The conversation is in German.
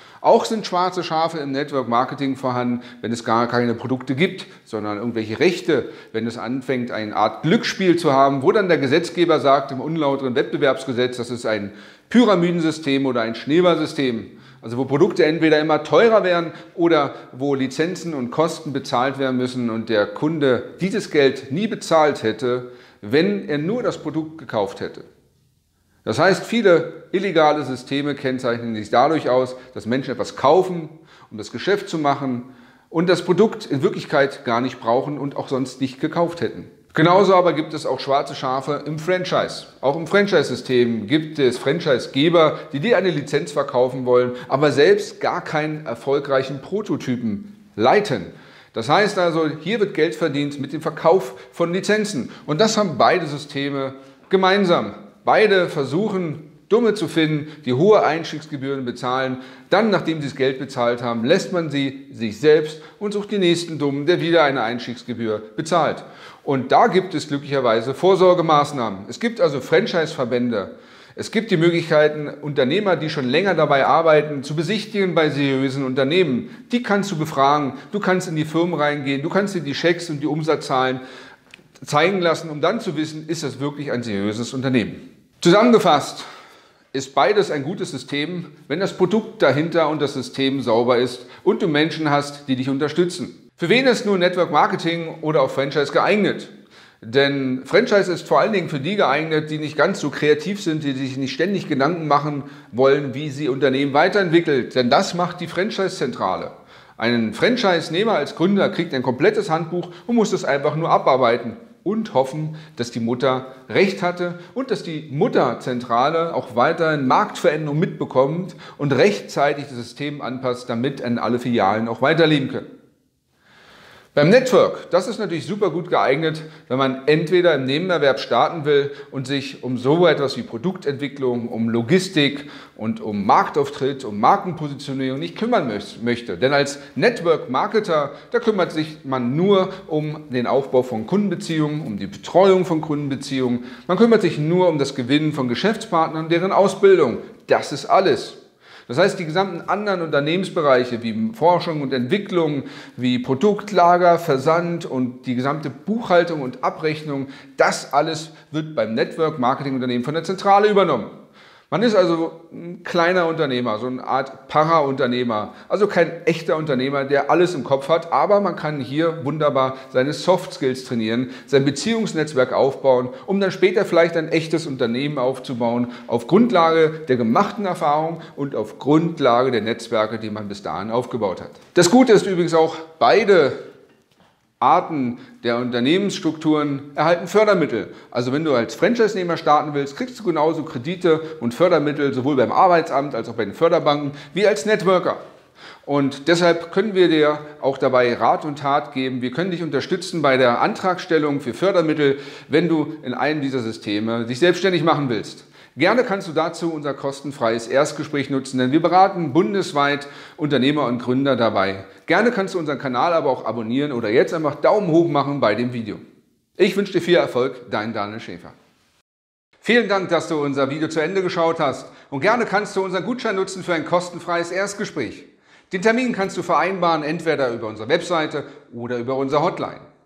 Auch sind schwarze Schafe im Network Marketing vorhanden, wenn es gar keine Produkte gibt, sondern irgendwelche Rechte, wenn es anfängt, eine Art Glücksspiel zu haben, wo dann der Gesetzgeber sagt im unlauteren Wettbewerbsgesetz, das ist ein Pyramidensystem oder ein Schneeballsystem. Also wo Produkte entweder immer teurer werden oder wo Lizenzen und Kosten bezahlt werden müssen und der Kunde dieses Geld nie bezahlt hätte, wenn er nur das Produkt gekauft hätte. Das heißt, viele illegale Systeme kennzeichnen sich dadurch aus, dass Menschen etwas kaufen, um das Geschäft zu machen und das Produkt in Wirklichkeit gar nicht brauchen und auch sonst nicht gekauft hätten. Genauso aber gibt es auch schwarze Schafe im Franchise. Auch im Franchise-System gibt es Franchise-Geber, die dir eine Lizenz verkaufen wollen, aber selbst gar keinen erfolgreichen Prototypen leiten. Das heißt also, hier wird Geld verdient mit dem Verkauf von Lizenzen. Und das haben beide Systeme gemeinsam. Beide versuchen Dumme zu finden, die hohe Einstiegsgebühren bezahlen. Dann, nachdem sie das Geld bezahlt haben, lässt man sie sich selbst und sucht den nächsten Dummen, der wieder eine Einstiegsgebühr bezahlt. Und da gibt es glücklicherweise Vorsorgemaßnahmen. Es gibt also Franchise-Verbände. Es gibt die Möglichkeiten, Unternehmer, die schon länger dabei arbeiten, zu besichtigen bei seriösen Unternehmen. Die kannst du befragen. Du kannst in die Firmen reingehen. Du kannst dir die Schecks und die Umsatzzahlen zeigen lassen, um dann zu wissen, ist das wirklich ein seriöses Unternehmen. Zusammengefasst ist beides ein gutes System, wenn das Produkt dahinter und das System sauber ist und du Menschen hast, die dich unterstützen. Für wen ist nun Network Marketing oder auch Franchise geeignet? Denn Franchise ist vor allen Dingen für die geeignet, die nicht ganz so kreativ sind, die sich nicht ständig Gedanken machen wollen, wie sie Unternehmen weiterentwickelt. Denn das macht die Franchise-Zentrale. Ein Franchise-Nehmer als Gründer kriegt ein komplettes Handbuch und muss es einfach nur abarbeiten und hoffen, dass die Mutter recht hatte und dass die Mutterzentrale auch weiterhin Marktveränderungen mitbekommt und rechtzeitig das System anpasst, damit alle Filialen auch weiterleben können. Beim Network, das ist natürlich super gut geeignet, wenn man entweder im Nebenerwerb starten will und sich um so etwas wie Produktentwicklung, um Logistik und um Marktauftritt, um Markenpositionierung nicht kümmern möchte. Denn als Network-Marketer, da kümmert sich man nur um den Aufbau von Kundenbeziehungen, um die Betreuung von Kundenbeziehungen. Man kümmert sich nur um das Gewinnen von Geschäftspartnern, deren Ausbildung. Das ist alles. Das heißt, die gesamten anderen Unternehmensbereiche wie Forschung und Entwicklung, wie Produktlager, Versand und die gesamte Buchhaltung und Abrechnung, das alles wird beim Network Marketing Unternehmen von der Zentrale übernommen. Man ist also ein kleiner Unternehmer, so eine Art Para-Unternehmer, also kein echter Unternehmer, der alles im Kopf hat, aber man kann hier wunderbar seine Soft Skills trainieren, sein Beziehungsnetzwerk aufbauen, um dann später vielleicht ein echtes Unternehmen aufzubauen, auf Grundlage der gemachten Erfahrung und auf Grundlage der Netzwerke, die man bis dahin aufgebaut hat. Das Gute ist übrigens auch, beide Arten der Unternehmensstrukturen erhalten Fördermittel. Also wenn du als Franchise-Nehmer starten willst, kriegst du genauso Kredite und Fördermittel sowohl beim Arbeitsamt als auch bei den Förderbanken wie als Networker. Und deshalb können wir dir auch dabei Rat und Tat geben. Wir können dich unterstützen bei der Antragstellung für Fördermittel, wenn du in einem dieser Systeme dich selbstständig machen willst. Gerne kannst du dazu unser kostenfreies Erstgespräch nutzen, denn wir beraten bundesweit Unternehmer und Gründer dabei. Gerne kannst du unseren Kanal aber auch abonnieren oder jetzt einfach Daumen hoch machen bei dem Video. Ich wünsche dir viel Erfolg, dein Daniel Schäfer. Vielen Dank, dass du unser Video zu Ende geschaut hast und gerne kannst du unseren Gutschein nutzen für ein kostenfreies Erstgespräch. Den Termin kannst du vereinbaren, entweder über unsere Webseite oder über unsere Hotline.